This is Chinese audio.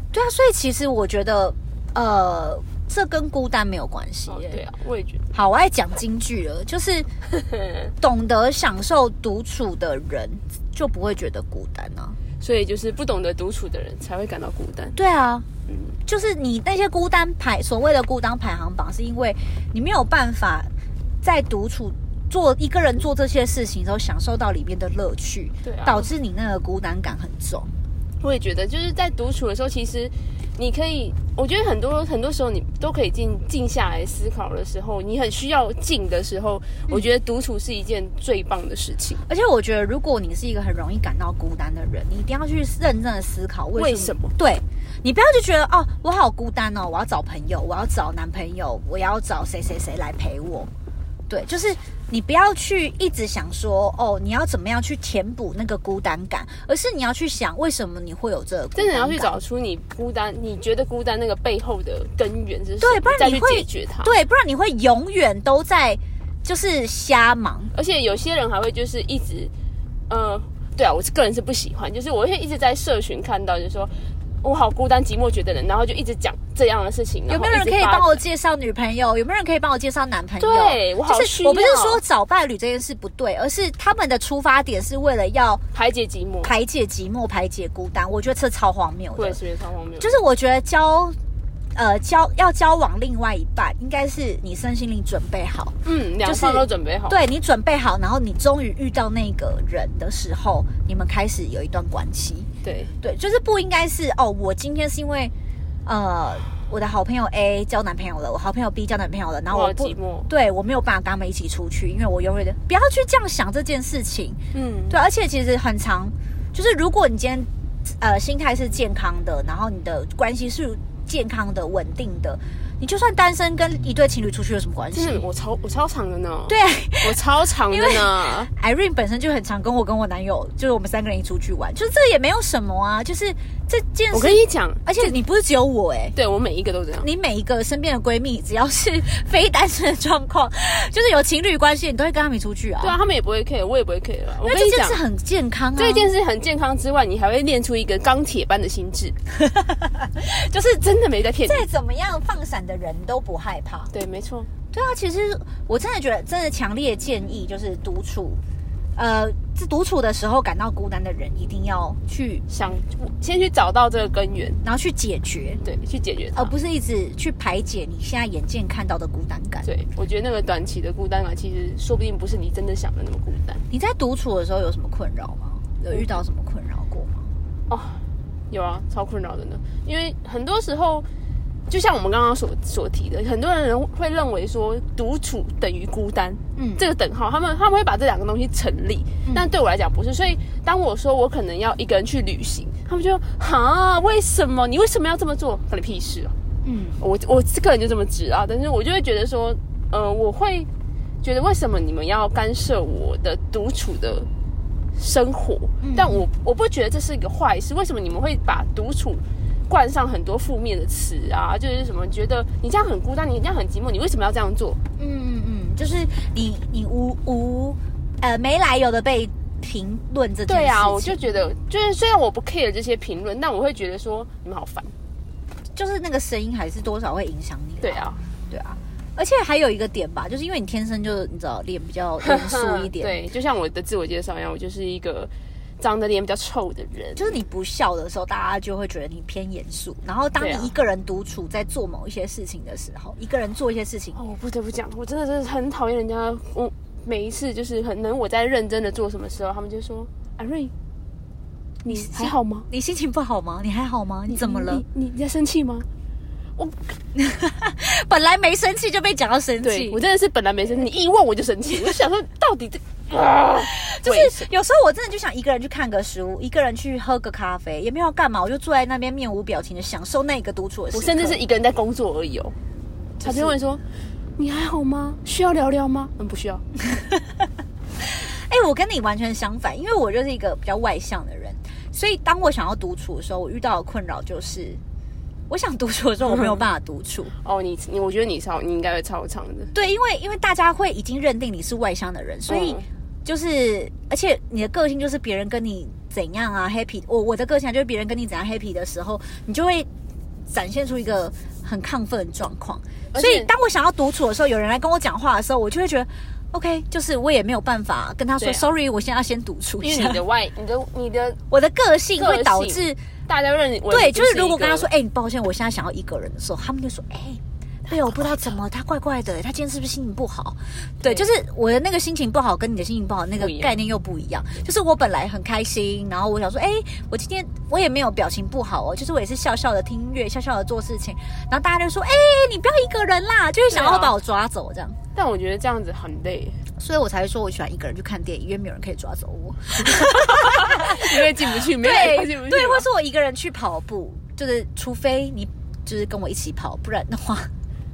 对啊，所以其实我觉得，呃，这跟孤单没有关系、 哦耶。对啊，我也觉得，好，我爱讲京剧了，就是 懂得享受独处的人，就不会觉得孤单啊。所以就是不懂得独处的人才会感到孤单。对啊，嗯就是你那些孤单排所谓的孤单排行榜，是因为你没有办法在独处。做一个人做这些事情的时候，享受到里面的乐趣，对啊导致你那个孤单感很重。我也觉得，就是在独处的时候，其实你可以，我觉得很多很多时候你都可以静静下来思考的时候，你很需要静的时候，我嗯觉得独处是一件最棒的事情。而且我觉得，如果你是一个很容易感到孤单的人，你一定要去认真的思考为为什什么。么？对你不要就觉得哦，我好孤单哦，我要找朋友，我要找男朋友，我要找谁谁谁来陪我。对，就是你不要去一直想说哦，你要怎么样去填补那个孤单感，而是你要去想为什么你会有这个孤单真感的要去找出你孤单，你觉得孤单那个背后的根源是什么？对不然再你去会解决它。对，不然你会永远都在就是瞎忙。而且有些人还会就是一直，呃，对啊，我个人是不喜欢，就是我会一直在社群看到，就是说我好孤单、寂寞、觉得冷，然后就一直讲这样的事情。然有后没有人一直可以发帮我介绍女朋友？有没有人可以帮我介绍男朋友？对我好就需是要我不是说找伴侣这件事不对，而是他们的出发点是为了要排解寂寞？排解寂寞、排解孤单，我觉得这超荒谬我也的。是觉得超荒谬。就是我觉得交，呃，交要交往另外一半，应该是你身心灵准备好，嗯，两就是方都准备好。对你准备好，然后你终于遇到那个人的时候，你们开始有一段关系。对对，就是不应该是哦，我今天是因为，呃，我的好朋友 A 交男朋友了，我好朋友 B 交男朋友了，然后我好我不寂寞对我没有办法跟他们一起出去，因为我永远的不要去这样想这件事情。嗯，对，而且其实很长，就是如果你今天呃心态是健康的，然后你的关系是健康的、稳定的，你就算单身跟一对情侣出去有什么关系真？的，我超我超长的呢，对我超长的 呢。 ，Irene 本身就很常跟我跟我男友，就是我们三个人一起出去玩，就是这也没有什么啊，就是这件我事跟。你讲，而且你不是只有我哎、对我每一个都这样。你每一个身边的闺蜜，只要是非单身的状况，就是有情侣关系，你都会跟他们一起出去啊。对啊，他们也不会 care，我也不会 care 啊。我因为跟你这件讲事，很健康啊。这件事很健康之外，你还会练出一个钢铁般的 心智，就是真的没在骗你。再怎么样放闪的人都不害怕。对，没错，对啊，其实我真的觉得，真的强烈建议就是独处，呃，自独处的时候感到孤单的人，一定要去，想先去找到这个根源，然后去解决，对，去解决它。哦而不是一直去排解你现在眼见看到的孤单感。对，我觉得那个短期的孤单啊感，其实说不定不是你真的想的那么孤单你在独处的时候有什么困扰吗？有遇到什么困扰过吗？哦。有啊，超困扰的呢，因为很多时候，就像我们刚刚所所提的，很多人会认为说独处等于孤单，嗯，这个等号，他们他们会把这两个东西成立，但对我来讲不是。所以当我说我可能要一个人去旅行，他们就哈，为什么你为什么要这么做？关你屁事啊！嗯我我这个人就这么直啊，但是我就会觉得说，嗯、呃，我会觉得为什么你们要干涉我的独处的生活？嗯但我我不觉得这是一个坏事。为什么你们会把独处冠上很多负面的词啊？就是什么觉得你这样很孤单，你这样很寂寞，你为什么要这样做？嗯嗯，就是你你无无呃没来由的被评论这件事情。对啊，我就觉得，就是虽然我不 care 这些评论，但我会觉得说你们好烦。就是那个声音还是多少会影响你。对，啊，对啊。而且还有一个点吧，就是因为你天生就你知道脸比较严 肃一点，，对，就像我的自我介绍一样，我就是一个长得脸比较臭的人。就是你不笑的时候，大家就会觉得你偏严肃。然后当对啊你一个人独处，在做某一些事情的时候，一个人做一些事情，哦，我不得不讲，我真的真的很讨厌人家。我每一次就是可能我在认真的做什么时候，他们就说：“阿瑞，你是还好吗？你心情不好吗？你还好吗？你怎么了？你你你在生气吗？”本来没生气就被讲到生对气我，真的是本来没生气，你一问我就生气，我就想说到底这 啊，为什就是有时候我真的就想一个人去看个书，一个人去喝个咖啡，也没有要干嘛，我就坐在那边面无表情的享受那个独处的时我刻。甚至是一个人在工作而已哦。他就问说：“你还好吗？需要聊聊吗？”嗯，不需要。哎、我跟你完全相反，因为我就是一个比较外向的人，所以当我想要独处的时候，我遇到的困扰就是，我想独处的时候我没有办法独处。哦，你你，我觉得你超，你应该会超长的。 对，因为因为大家会已经认定你是外向的人，所以嗯就是，而且你的个性就是别人跟你怎样啊 happy，我我的个性啊就是别人跟你怎样 happy 的时候，你就会展现出一个很亢奋的状况。而所且以当我想要独处的时候，有人来跟我讲话的时候，我就会觉得。OK，就是我也没有办法跟他说、对啊 sorry，我现在要先独处一因下。为你的外，你的你的，我的个性个会性导致大家认为对，你就是如果一跟他个说，哎、你抱歉，我现在想要一个人的时候，他们就说，哎、对，我不知道怎么，他怪怪的，他今天是不是心情不好？对，就对是我的那个心情不好，跟你的心情不好那个不一样概念又不一样。就是我本来很开心，然后我想说，哎、我今天我也没有表情不好哦，就是我也是笑笑的听音乐，笑笑的做事情，然后大家就说，哎、你不要一个人啦，就是想要对啊把我抓走这样。但我觉得这样子很累，所以我才会说我喜欢一个人去看电影，因为没有人可以抓走我。因为进不去，没有人会进不去。对，或是我一个人去跑步，就是除非你就是跟我一起跑，不然的 话